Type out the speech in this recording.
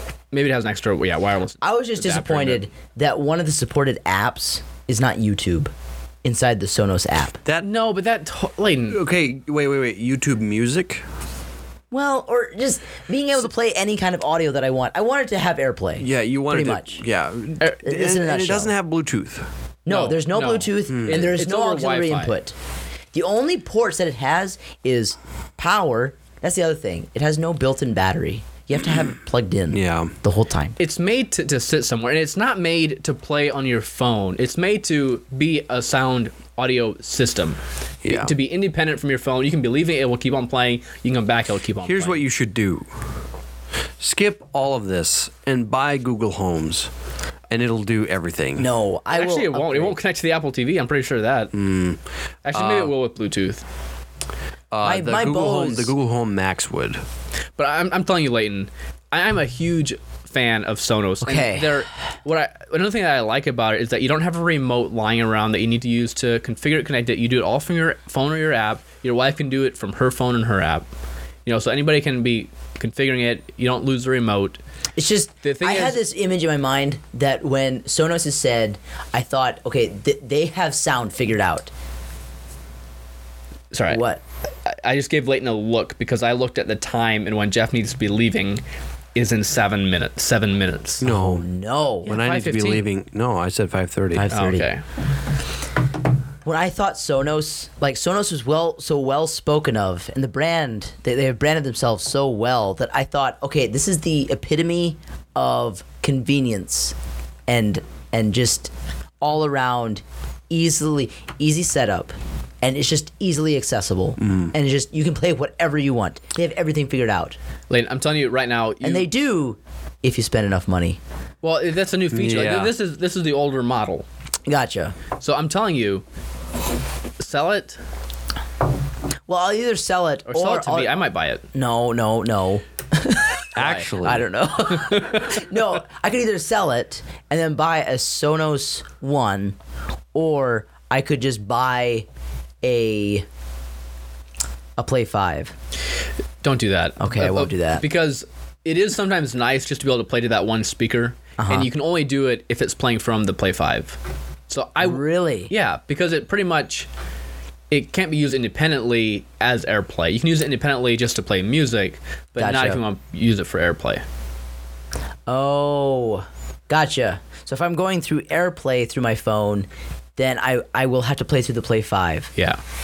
Maybe it has an extra yeah wireless. I was just adapter in disappointed it. that one of the supported apps is not YouTube inside the Sonos app. That No, but that to- Leighton. Okay, wait, wait, wait. YouTube Music. Well, or just being able to play any kind of audio that I want. I wanted to have AirPlay. Yeah, you pretty wanted to, much. Yeah, and, it's in a and it nutshell. doesn't have Bluetooth. No, No, there's no, no. Bluetooth It- and there's it's no over auxiliary Wi-Fi. input. The only ports that it has is power. That's the other thing. It has no built-in battery. You have to have it plugged in. Yeah. The whole time. It's made to, to sit somewhere, and it's not made to play on your phone. It's made to be a sound audio system. Yeah. To be independent from your phone, you can be leaving, it will keep on playing. You can come back, it will keep on. Here's what playing. you should do. Skip all of this and buy Google Homes, and it'll do everything. Uh, No, I will. Actually, it won't. It upgrade. Hmm. won't connect to the Apple TV. I'm pretty sure of that. Actually, maybe it will with Bluetooth. Uh, my- the my Google Home, Bose- the Google Home Max would. But I'm, I'm telling you, Leighton, I am a huge fan of Sonos. Okay. And they're, what I, another thing that I like about it is that you don't have a remote lying around that you need to use to configure it, connect it. You do it all from your phone or your app. Your wife can do it from her phone and her app. You know, so anybody can be configuring it. You don't lose the remote. It's just The thing I had is- this image in my mind that when Sonos is said, I thought, okay, th- they have sound figured out. Sorry. What? I, I just gave Leighton a look because I looked at the time and when Jeff needs to be leaving is in seven minutes. Seven minutes. No, No. when Oh, I need to be 5:15. leaving. No, I said five thirty. Five- Oh, 30. okay. when I thought Sonos, like Sonos was well so well spoken of, and the brand they, they have branded themselves so well that I thought, okay, this is the epitome of convenience, and and just all around easily easy setup, and it's just easily accessible, and it's just you can play whatever you want. They have everything figured out, Leighton, I'm telling you right now. You, and they do if you spend enough money. Well, that's a new feature. Like, Yeah. this is this is the older model. Gotcha. So I'm telling you, sell it Well, I'll either sell it or, or, sell it to I'll- me. I might buy it. no, no, no. Actually, I don't know. no, I could either sell it and then buy a Sonos one, or I could just buy a a Play Five. Don't do that. Uh, Okay, I won't do that. because it is sometimes nice just to be able to play to that one speaker, Uh-huh. and you can only do it if it's playing from the Play Five. So I Really? yeah because it pretty much it can't be used independently as AirPlay. You can use it independently just to play music, but not if Gotcha. you want to use it for AirPlay. Oh, gotcha. So if I'm going through AirPlay through my phone, then I I will have to play through the Play Five. Yeah.